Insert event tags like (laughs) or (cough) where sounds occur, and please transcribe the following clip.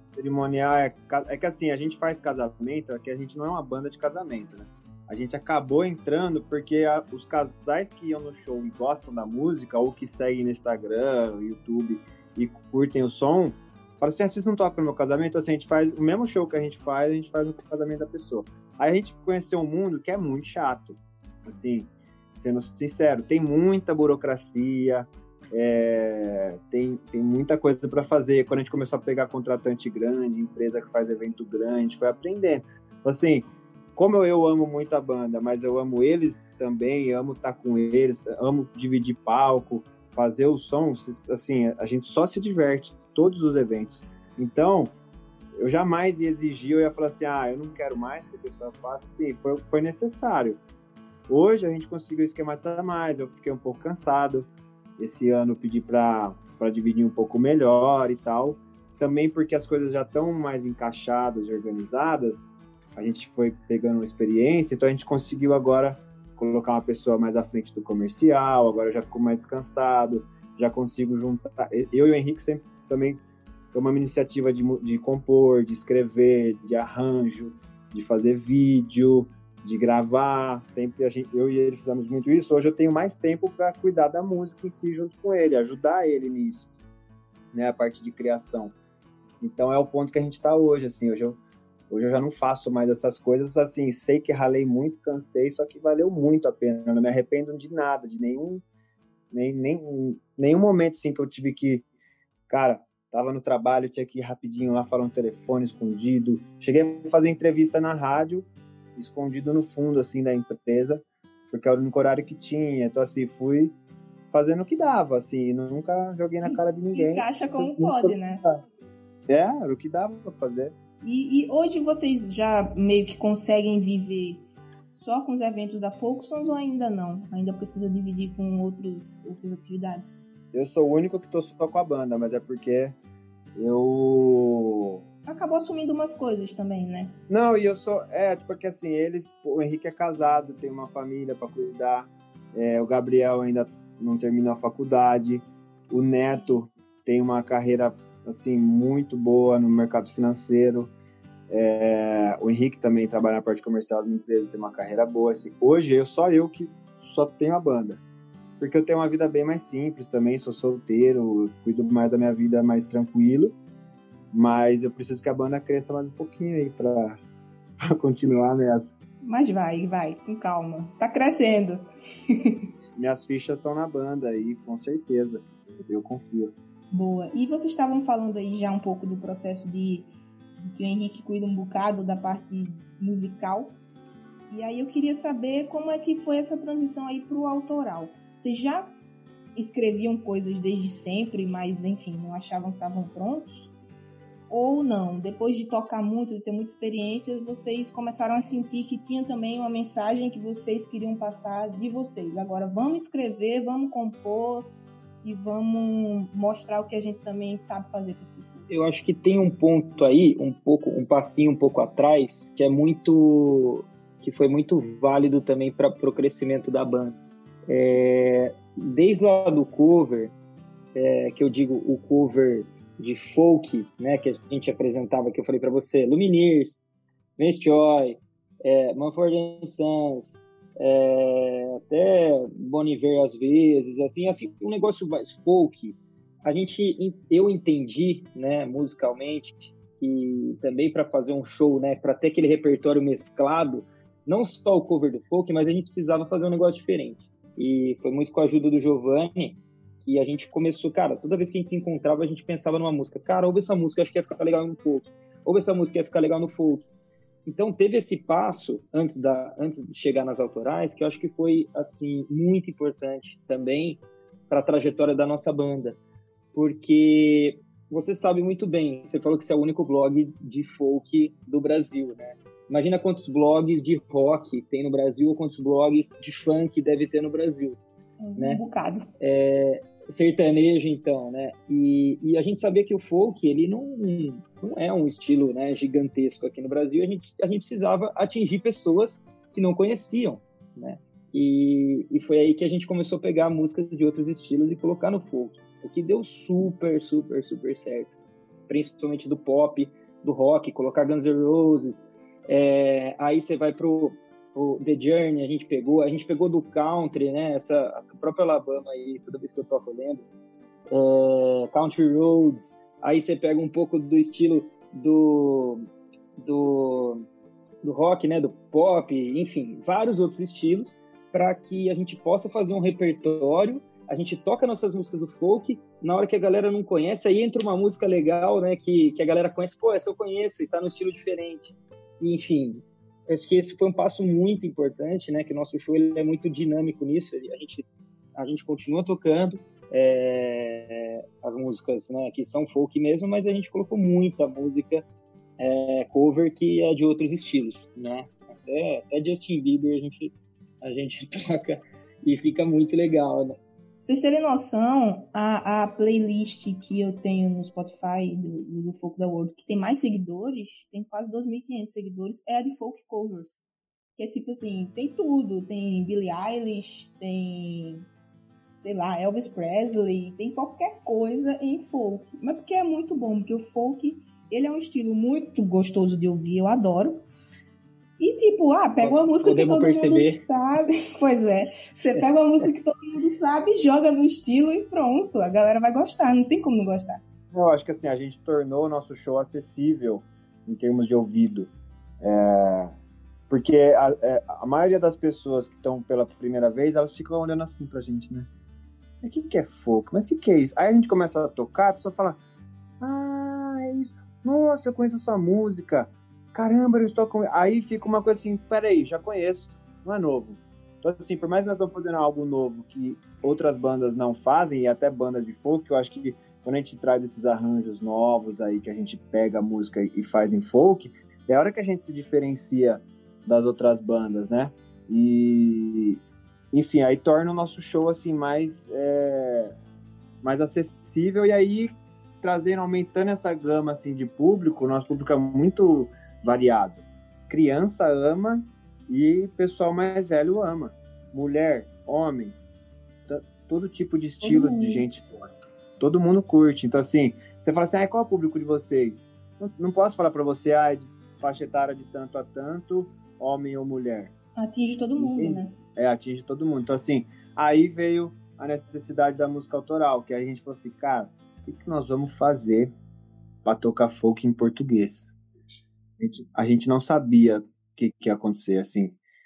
cerimonial é, é que assim, a gente faz casamento, aqui a gente não é uma banda de casamento, né? A gente acabou entrando porque a, os casais que iam no show e gostam da música, ou que seguem no Instagram, YouTube e curtem o som, falam assim: ah, vocês não tocam no meu casamento? Assim, a gente faz o mesmo show que a gente faz, a gente faz no casamento da pessoa. Aí a gente conheceu um mundo que é muito chato. Assim, sendo sincero, tem muita burocracia, é, tem, tem muita coisa para fazer. Quando a gente começou a pegar contratante grande, empresa que faz evento grande, foi aprendendo. Assim, como eu, eu amo muito a banda, mas eu amo eles também, amo estar tá com eles, amo dividir palco, fazer o som, assim, a gente só se diverte todos os eventos. Então, eu jamais ia exigir, eu ia falar assim, ah, eu não quero mais que o pessoal faça, assim, foi, foi necessário. Hoje a gente conseguiu esquematizar mais, eu fiquei um pouco cansado, esse ano pedi para dividir um pouco melhor e tal. Também porque as coisas já estão mais encaixadas e organizadas, a gente foi pegando experiência, então a gente conseguiu agora colocar uma pessoa mais à frente do comercial, agora já ficou mais descansado, já consigo juntar. Eu e o Henrique sempre também tomamos iniciativa de, de compor, de escrever, de arranjo, de fazer vídeo, de gravar, sempre gente, eu e ele fizemos muito isso. Hoje eu tenho mais tempo para cuidar da música em si junto com ele, ajudar ele nisso, né, a parte de criação. Então é o ponto que a gente está hoje, assim, hoje eu, hoje eu já não faço mais essas coisas, assim, sei que ralei muito, cansei, só que valeu muito a pena, eu não me arrependo de nada, de nenhum, nem, nem, nenhum momento, assim, que eu tive que, cara, tava no trabalho, tinha que ir rapidinho lá falar um telefone escondido, cheguei a fazer entrevista na rádio, escondido no fundo, assim, da empresa, porque era o único horário que tinha. Então, assim, fui fazendo o que dava, assim, nunca joguei na cara de ninguém. Encaixa como pode, né? É, era o que dava pra fazer. E, e, hoje vocês já meio que conseguem viver só com os eventos da Folksons ou ainda não? Ainda precisa dividir com outros, outras atividades? Eu sou o único que tô só com a banda, mas é porque eu acabou assumindo umas coisas também, né? Não, e eu sou. É, porque assim, eles. O Henrique é casado, tem uma família para cuidar. É, o Gabriel ainda não terminou a faculdade. O Neto tem uma carreira, assim, muito boa no mercado financeiro. É, o Henrique também trabalha na parte comercial da empresa, tem uma carreira boa. Assim, hoje, eu só eu que só tenho a banda. Porque eu tenho uma vida bem mais simples também, sou solteiro, cuido mais da minha vida mais tranquilo mas eu preciso que a banda cresça mais um pouquinho aí para (laughs) continuar nessa. Mas vai, vai, com calma. Tá crescendo. (laughs) Minhas fichas estão na banda aí, com certeza. Eu confio. Boa. E vocês estavam falando aí já um pouco do processo de, de que o Henrique cuida um bocado da parte musical. E aí eu queria saber como é que foi essa transição aí pro autoral. Vocês já escreviam coisas desde sempre, mas enfim, não achavam que estavam prontos? Ou não? Depois de tocar muito, de ter muita experiência, vocês começaram a sentir que tinha também uma mensagem que vocês queriam passar de vocês. Agora, vamos escrever, vamos compor e vamos mostrar o que a gente também sabe fazer para as pessoas. Eu acho que tem um ponto aí, um pouco, um passinho um pouco atrás, que é muito, que foi muito válido também para o crescimento da banda. É, desde lá do cover, é, que eu digo o cover de folk, né, que a gente apresentava, que eu falei para você, Lumineers, Vince Joy, é, Manford Sons, é, até Boniver às vezes, assim, assim, um negócio mais folk. A gente, eu entendi, né, musicalmente, que também para fazer um show, né, para ter aquele repertório mesclado, não só o cover do folk, mas a gente precisava fazer um negócio diferente. E foi muito com a ajuda do Giovanni que a gente começou, cara, toda vez que a gente se encontrava, a gente pensava numa música. Cara, ouve essa música, acho que ia ficar legal no folk. Ouve essa música, ia ficar legal no folk. Então teve esse passo antes da antes de chegar nas autorais, que eu acho que foi assim muito importante também para a trajetória da nossa banda, porque você sabe muito bem, você falou que esse é o único blog de folk do Brasil, né? Imagina quantos blogs de rock tem no Brasil ou quantos blogs de funk deve ter no Brasil. Um né? bocado. É, sertanejo, então, né? E, e, a gente sabia que o folk, ele não, não é um estilo né, gigantesco aqui no Brasil. A gente, a gente precisava atingir pessoas que não conheciam, né? E, e foi aí que a gente começou a pegar músicas de outros estilos e colocar no folk. O que deu super, super, super certo. Principalmente do pop, do rock, colocar Guns N' Roses. É, aí você vai pro, o The Journey a gente pegou, a gente pegou do country, né? Essa a própria Alabama aí, toda vez que eu toco eu lembro. É, country Roads, aí você pega um pouco do estilo do do, do rock, né? Do pop, enfim, vários outros estilos para que a gente possa fazer um repertório. A gente toca nossas músicas do folk, na hora que a galera não conhece, aí entra uma música legal, né? Que, que a galera conhece, pô, essa eu conheço e tá no estilo diferente. Enfim, acho que esse foi um passo muito importante, né? Que o nosso show ele é muito dinâmico nisso. A gente a gente continua tocando é, as músicas, né? Que são folk mesmo, mas a gente colocou muita música é, cover que é de outros estilos, né? Até, até Justin Bieber a gente a gente (laughs) toca e fica muito legal, né? Vocês terem noção, a, a playlist que eu tenho no Spotify do, do Folk da World, que tem mais seguidores, tem quase 2.500 seguidores, é a de Folk Covers. Que é tipo assim, tem tudo. Tem Billie Eilish, tem, sei lá, Elvis Presley, tem qualquer coisa em folk. Mas porque é muito bom, porque o folk, ele é um estilo muito gostoso de ouvir, eu adoro. E tipo, ah, pega uma música Podemos que todo perceber. mundo sabe. (laughs) Pois é. Você pega uma música que todo mundo sabe, joga no estilo e pronto. A galera vai gostar, não tem como não gostar. Eu acho que assim, a gente tornou o nosso show acessível em termos de ouvido. É... Porque a, é, a, maioria das pessoas que estão pela primeira vez, elas ficam olhando assim pra gente, né? O que, que é folk? Mas o que, que é isso? Aí a gente começa a tocar, a pessoa fala: Ah, é isso. Nossa, eu conheço essa música caramba, eu estou com. Aí fica uma coisa assim, peraí, já conheço, não é novo. Então, assim, por mais que nós estamos fazendo algo novo que outras bandas não fazem, e até bandas de folk, eu acho que quando a gente traz esses arranjos novos aí, que a gente pega a música e faz em folk, é a hora que a gente se diferencia das outras bandas, né? E, enfim, aí torna o nosso show, assim, mais, é, mais acessível, e aí trazendo, aumentando essa gama, assim, de público, o nosso público é muito variado. Criança ama e pessoal mais velho ama. Mulher, homem, todo tipo de estilo de gente gosta. Todo mundo curte. Então, assim, você fala assim, ah, qual é o público de vocês? Não, não posso falar para você, ah, é de faixa etária de tanto a tanto, homem ou mulher. Atinge todo mundo, Entende? né? É, atinge todo mundo. Então, assim, aí veio a necessidade da música autoral, que a gente falou assim, cara, o que, que nós vamos fazer para tocar folk em português? A gente, a gente não sabia o que, que, ia acontecer, assim.